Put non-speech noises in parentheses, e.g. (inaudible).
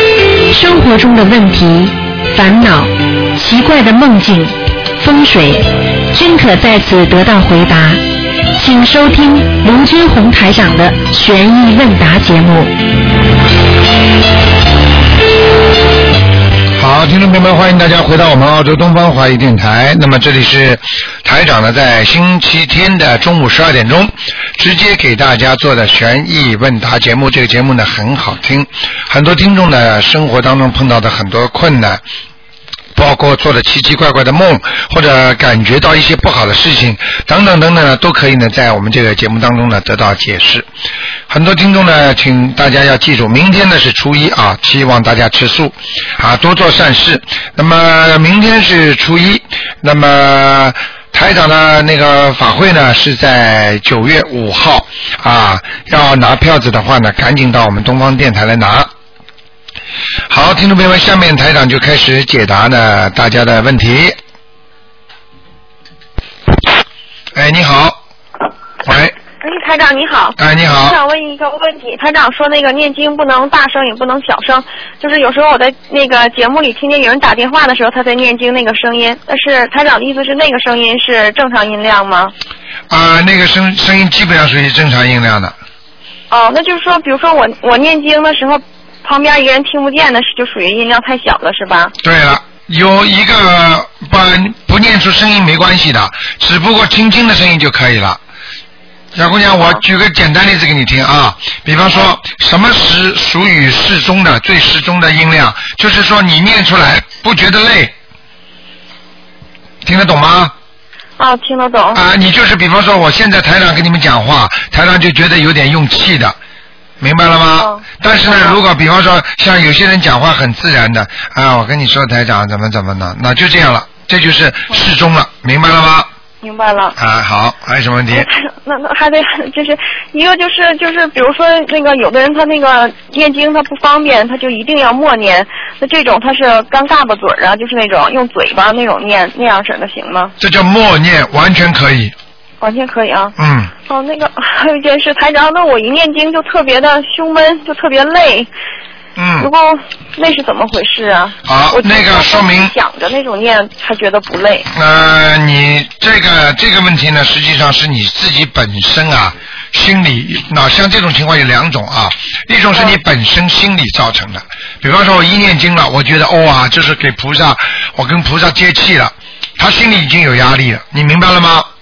活中的问题、烦恼、奇怪的梦境、风水，均可在此得到回答。请收听卢军红台长的《悬疑问答》节目。好，听众朋友们，欢迎大家回到我们澳洲东方华语电台。那么这里是台长呢，在星期天的中午十二点钟，直接给大家做的悬疑问答节目。这个节目呢很好听，很多听众呢生活当中碰到的很多困难，包括做了奇奇怪怪的梦，或者感觉到一些不好的事情，等等等等呢，都可以呢在我们这个节目当中呢得到解释。很多听众呢，请大家要记住，明天呢是初一啊，希望大家吃素啊，多做善事。那么明天是初一，那么。台长的那个法会呢是在九月五号啊，要拿票子的话呢，赶紧到我们东方电台来拿。好，听众朋友们，下面台长就开始解答呢大家的问题。哎，你好，喂，哎，台长你好。哎，你我好，想问一个问题，台长说那个念经不能大声也不能小声，就是有时候我在那个节目里听见有人打电话的时候他在念经那个声音，但是台长的意思是那个声音是正常音量吗？啊、那个声声音基本上属于正常音量的，哦，那就是说，比如说我我念经的时候，旁边一个人听不见的是就属于音量太小了是吧？对了，有一个不不念出声音没关系的，只不过轻轻的声音就可以了。小姑娘，我举个简单例子给你听啊，比方说什么是属于适中的、最适中的音量，就是说你念出来不觉得累，听得懂吗？哦，听得懂。啊、你就是比方说，我现在台长跟你们讲话，台长就觉得有点用气的，明白了吗？哦但是呢明白，了如果比方说像有些人讲话很自然的，啊，我跟你说台长怎么怎么呢，那就这样了，这就是嗯适中了，明白了吗？明白了。啊，好，还有什么问题？ (laughs) 嗯那那还得就是一个就是就是，比如说那个有的人他那个念经他不方便，他就一定要默念，那这种他是干尬巴嘴儿啊，就是那种用嘴巴那种念那样式儿的行吗？这叫默念，完全可以，完全可以啊。嗯。哦，那个 (laughs) 还有一件事，台长，那我一念经就特别的胸闷，就特别累，如嗯，果那是怎么回事啊？好我，那个说明，想着那种念，还觉得不累。呃，你这个这个问题呢，实际上是你自己本身啊，心理那像这种情况有两种啊，一种是你本身心理造成的，比方说我一念经了，我觉得哦啊，这是给菩萨，我跟菩萨接气了，他心里已经有压力了，你明白了吗？